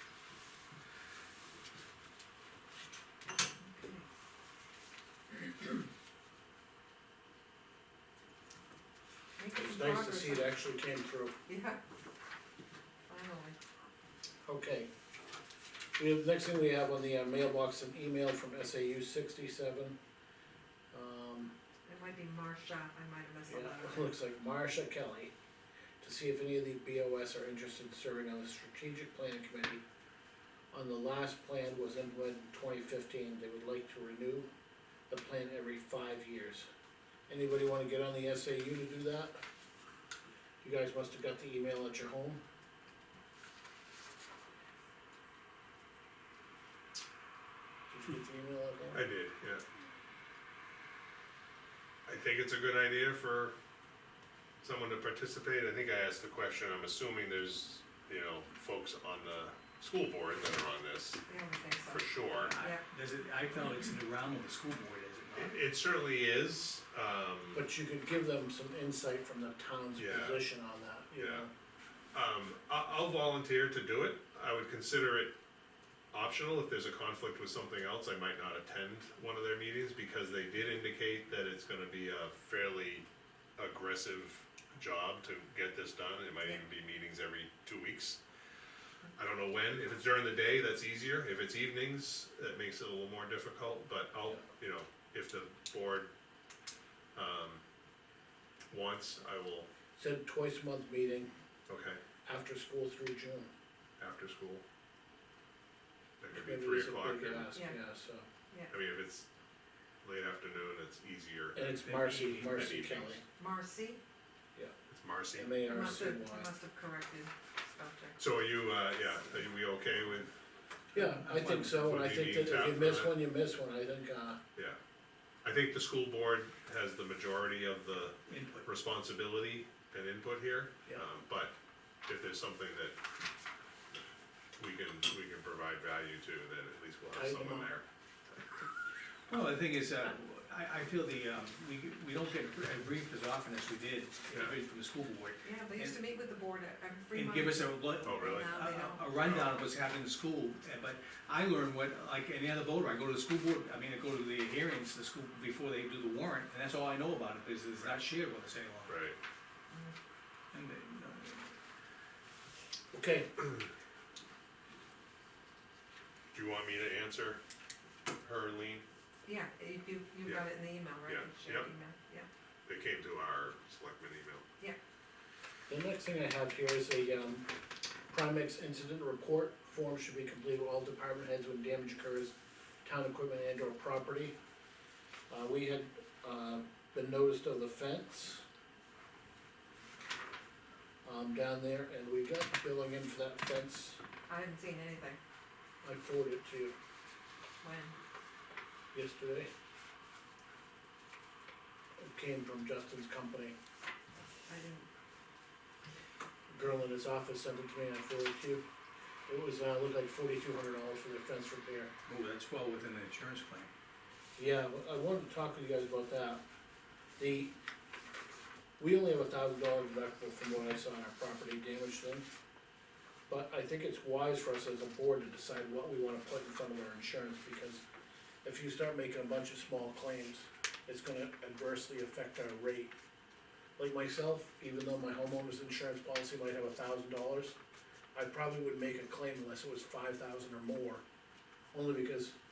Making It was nice to progress. see it actually came through, Yeah. Finally. okay. We have, next thing we have on the uh, mailbox, an email from SAU sixty-seven. Um, It might be Marcia, I might have messed yeah, up. it looks like Marsha Kelly, to see if any of the BOS are interested in serving on the strategic planning committee. On the last plan was implemented in twenty fifteen, they would like to renew the plan every five years. Anybody wanna get on the SAU to do that? You guys must have got the email at your home. Did you get the email at I home? did, yeah. I think it's a good idea for someone to participate, I think I asked the question, I'm assuming there's, you know, folks on the school board that are on this, Yeah, I would think so. for sure. I- Yeah. Does it, I felt it's in the realm of the school board, is it not? It- It certainly is, um, But you could give them some insight from the town's Yeah. position on that, you Yeah. know? um, I, I'll volunteer to do it, I would consider it optional, if there's a conflict with something else, I might not attend one of their meetings, because they did indicate that it's gonna be a fairly aggressive job to get this done, it might even be meetings every two weeks. I don't know when, if it's during the day, that's easier, if it's evenings, that makes it a little more difficult, but I'll, you know, if the board, um, wants, I will, Said twice a month meeting, okay, after school through June. after school. That could be Maybe three it's a o'clock, big and- ask, Yeah. Yeah, so, I mean, if it's late afternoon, it's easier, and it's Maybe Marcy, evening, Marcy maybe Kelly, Marcy, it's Marcy. M A I R must C have, I Y. must have corrected stuff there. So are you, uh, yeah, are you, we okay with, Yeah, I think so, and I think that if you miss one, you miss one, I think, uh, yeah. I think the school board has the majority of the Input. responsibility and input here. Yeah. um, But if there's something that we can, we can provide value to, then at least we'll have Tighten them someone up. there. Well, the thing is, uh, I, I feel the, um, we, we don't get briefed as often as we did, individually from the school board. Yeah, they used to meet with the board at- every And month. give us a, lo- Oh, really? a- Now they don't. a a rundown of what's happening in school, uh, but I learned what, like any other voter, I go to the school board, I mean, I go to the hearings, the school, before they do the warrant, and that's all I know about it, because it's not shared with us any longer. Right, And, uh, no, okay, do you want me to answer her, Lean? Yeah, you, you you got it in the email, right? Yeah, You shared yep. email, Yeah, They came to our selectmen email. the next thing I have here is a, um, Primex incident report, form should be completed with all department heads when damage occurs, town equipment and or property. Uh, we had, uh, been noticed of the fence. Um, down there, and we got billing in for that fence, I haven't seen anything, I forwarded it to you. when, yesterday. It came from Justin's company, I didn't, A girl in his office sent it to me and I forwarded it to you. It was, uh, looked like forty-two hundred dollars for the fence repair. Oh, that's well within the insurance claim. Yeah, I wanted to talk to you guys about that. The, we only have a thousand dollar deductible from what I saw in our property damage thing. But I think it's wise for us as a board to decide what we wanna put in front of our insurance, because if you start making a bunch of small claims, it's gonna adversely affect our rate. Like myself, even though my homeowner's insurance policy might have a thousand dollars, I probably would make a claim unless it was five thousand or more. Only because